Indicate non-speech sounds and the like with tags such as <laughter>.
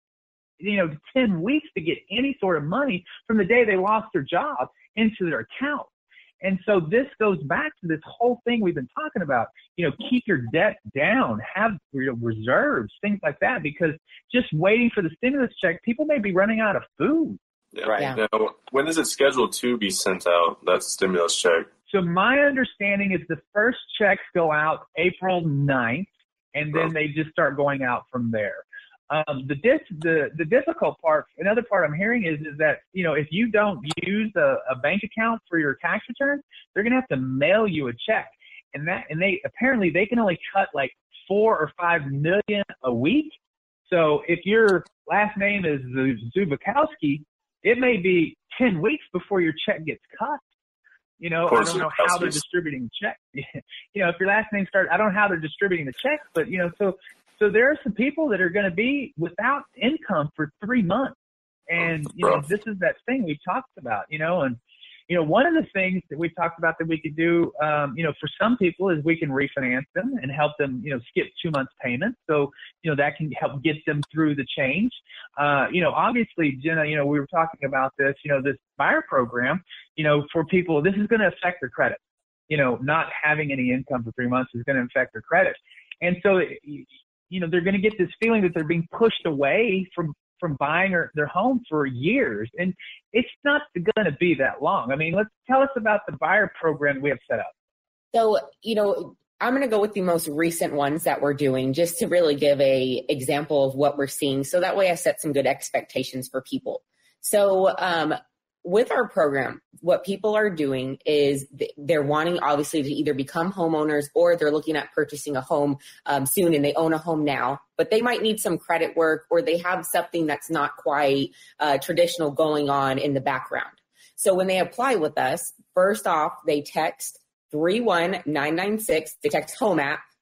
you know, 10 weeks to get any sort of money from the day they lost their job into their account. And so this goes back to this whole thing we've been talking about. You know, keep your debt down, have reserves, things like that, because just waiting for the stimulus check, people may be running out of food. Yeah. Right. Yeah. Now, when is it scheduled to be sent out? that stimulus check. So my understanding is the first checks go out April 9th, and then they just start going out from there. Um, the, dis- the the difficult part, another part I'm hearing is is that you know if you don't use a, a bank account for your tax return, they're gonna have to mail you a check, and that and they apparently they can only cut like four or five million a week. So if your last name is Zubikowski, it may be ten weeks before your check gets cut. You know, I don't know how they're distributing the check. <laughs> you know, if your last name starts, I don't know how they're distributing the checks, but you know, so so there are some people that are going to be without income for three months. And, you know, this is that thing we talked about, you know, and, you know, one of the things that we talked about that we could do, um, you know, for some people is we can refinance them and help them, you know, skip two months payments. So, you know, that can help get them through the change. Uh, you know, obviously, Jenna, you know, we were talking about this, you know, this buyer program, you know, for people, this is going to affect their credit. You know, not having any income for three months is going to affect their credit. And so, you know, they're going to get this feeling that they're being pushed away from from buying or, their home for years, and it's not going to be that long. I mean, let's tell us about the buyer program we have set up. So, you know, I'm going to go with the most recent ones that we're doing just to really give a example of what we're seeing. So that way I set some good expectations for people. So, um, with our program, what people are doing is they're wanting obviously to either become homeowners or they're looking at purchasing a home um, soon and they own a home now, but they might need some credit work or they have something that's not quite uh, traditional going on in the background. So when they apply with us, first off, they text 31996, they text home app